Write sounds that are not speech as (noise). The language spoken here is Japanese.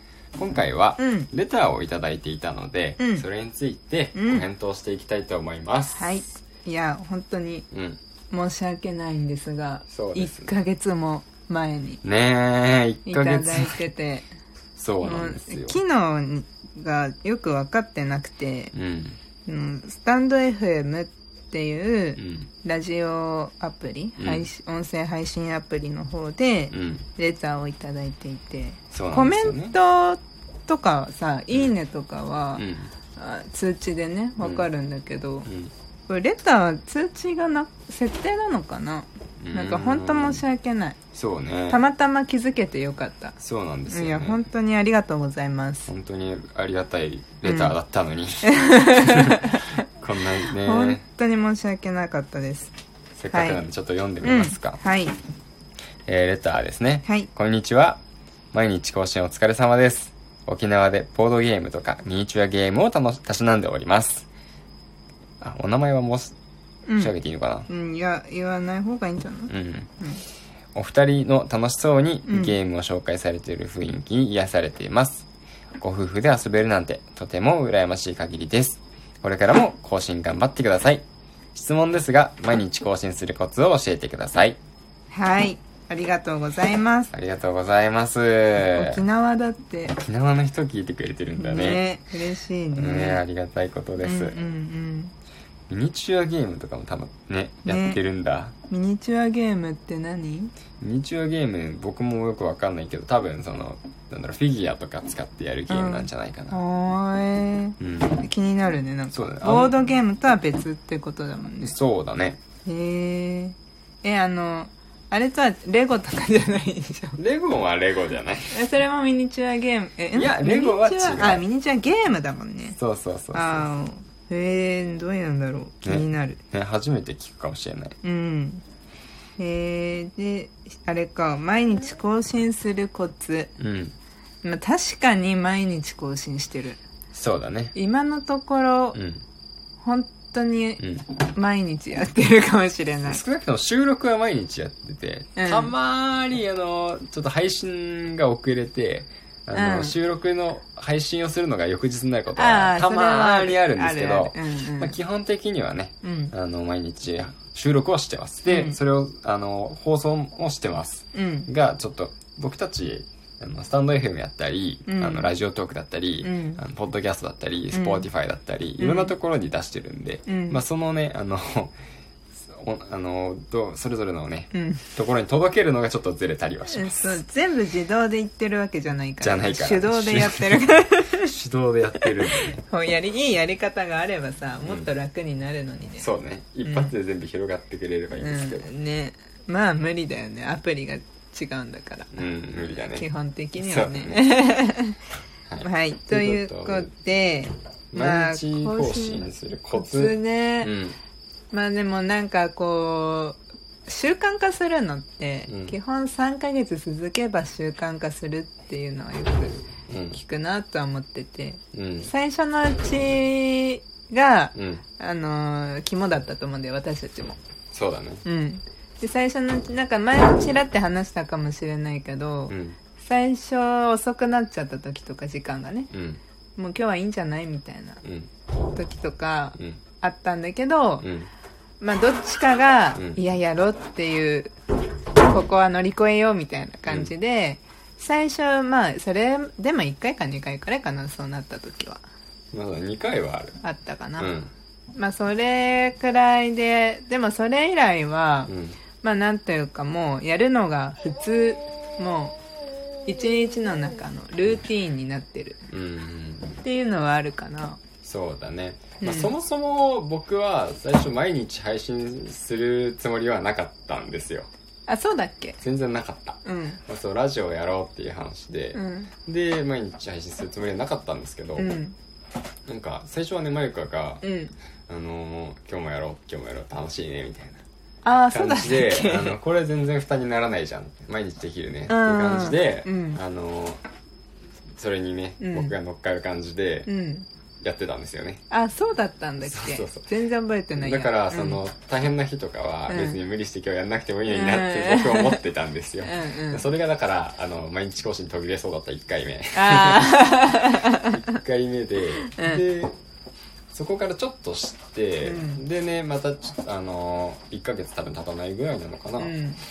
今回はうんレターをいただいていたので、うんそれについてごうん返答していきたいと思います、はいいや本当にうん申し訳ないんですがそうです1ヶ月も前にねえい1たヶだい月ててそうなもんうですよ機能がよく分かってなくてうんうんスタンド FM っていううんラジオアプリ、うん配信音声配信アプリの方でうんレターをいただいていて、そうなコんでメすよねントとかさ「いいね」とかは、うんあ通知でねわかるんだけど、うんこれレターは通知がな設定なのかな、なんか本当申し訳ないそうねたまたま気づけてよかった、そうなんですよ、いね、や本当にありがとうございます、本当にありがたいレターだったのに、 (laughs) こんなに本ね当に申し訳なかったですせっかくなんでちょっと読んでみますか、うん、はいえーレターですね、はいこんにちは毎日更新お疲れ様です沖縄でボードゲームとかミニチュアゲームを楽したしなんでおりますあお名前はもうすうん調べていいのかな、うん、いや言わない方がいいんじゃない、うんお二人の楽しそうにゲームを紹介されている雰囲気に癒されています、ご夫婦で遊べるなんてとても羨ましい限りですこれからも更新頑張ってください質問ですが毎日更新するコツを教えてくださいはいありがとうございますありがとうございます沖縄だって沖縄の人聞いてくれてるんだね嬉しいねねありがたいことです、うんうんミニチュアゲームとかもたまねねやってるんだうん、ミニチュアゲームって何ミニチュアゲーム僕もよくわかんないけど多分そのなんだろうフィギュアとか使ってやるゲームなんじゃないかな、あーうんえー気になるねなんかそうだねあのボードゲームとは別ってことだもんねそうだねへええあのあれとはレゴとかじゃないで (laughs) しょレゴはレゴじゃないえそれもミニチュアゲームえんいやミニチュアレゴは違うあミニチュアゲームだもんねそうそうそうそああへえどういうのだろう気になる、う、ね、初めて聞くかもしれないうんえー、であれか毎日更新するコツ、うんまあ、確かに毎日更新してるそうだね今のところ、うん本当にうん毎日やってるかもしれない少なくとも収録は毎日やってて、うんたまーにあのちょっと配信が遅れてあの、うん収録の配信をするのが翌日になることあはあたそれはまーにあるんですけどあるあるうんうんまあ、基本的にはねうんあの毎日収録をしてますで、うんそれをあの放送もしてますうんがちょっと僕たちあのスタンド FM やったり、うんあのラジオトークだったり、うんあのポッドキャストだったり、んスポーティファイだったり、いろんなところに出してるんで、うんまあ、そのねあの (laughs) おあのどうそれぞれのね、うんところに届けるのがちょっとずれたりはしますそう全部自動で言ってるわけじゃないからじゃないから手動でやってるから (laughs) 手動でやってるんでねこうやりいいやり方があればさもっと楽になるのにね、そうね一発で全部広がってくれればいいんですけど、うん、ねまあ無理だよねアプリが違うんだから、うん無理だね基本的にはねそうね (laughs) はい、ということでまあ毎日更新するココツ、ツね、うんまあでもなんかこう習慣化するのって、うん基本3ヶ月続けば習慣化するっていうのはよくうん聞くなとは思っててうん最初のうちが、うんあのー肝だったと思うんだよ私たちもそうだねうんで最初のうちなんか前ちらって話したかもしれないけど、うん最初遅くなっちゃった時とか時間がねうんもう今日はいいんじゃないみたいなうん時とかうんあったんだけど、うんまあどっちかがうん「いややろ」っていうここは乗り越えようみたいな感じで、最初まあそれでも1回か2回くらいかなそうなった時はまだ2回はあるあったかな、うんまあそれくらいででもそれ以来は、うんまあなんというかもうやるのが普通もう一日の中のルーティーンになってるうんっていうのはあるかなそうだね、まあ、うんそもそも僕は最初毎日配信するつもりはなかったんですよあそうだっけ全然なかった、うんまあ、そうラジオをやろうっていう話でう、んで毎日配信するつもりはなかったんですけど、うんなんか最初はねまゆかが、うんあのー今日もやろう今日もやろう楽しいね」みたいなああそうだ感ったっじでけあのこれ全然負担にならないじゃん毎日できるねって感じで、うんあのそれにね、うん僕が乗っかる感じで (laughs) うんやってたんですよね、あそうだったんだっけそうそうそう全然覚えてないやだからそうんの、大変な日とかはうん別に無理して今日やんなくてもいいのになって僕は思ってたんですよ、うんうんそれがだからあの毎日更新途切れそうだった1回目あ1回目で、うんでそこからちょっとして、うんでねまたちょっとあの1ヶ月多分経たないぐらいなのかな、 (laughs) あう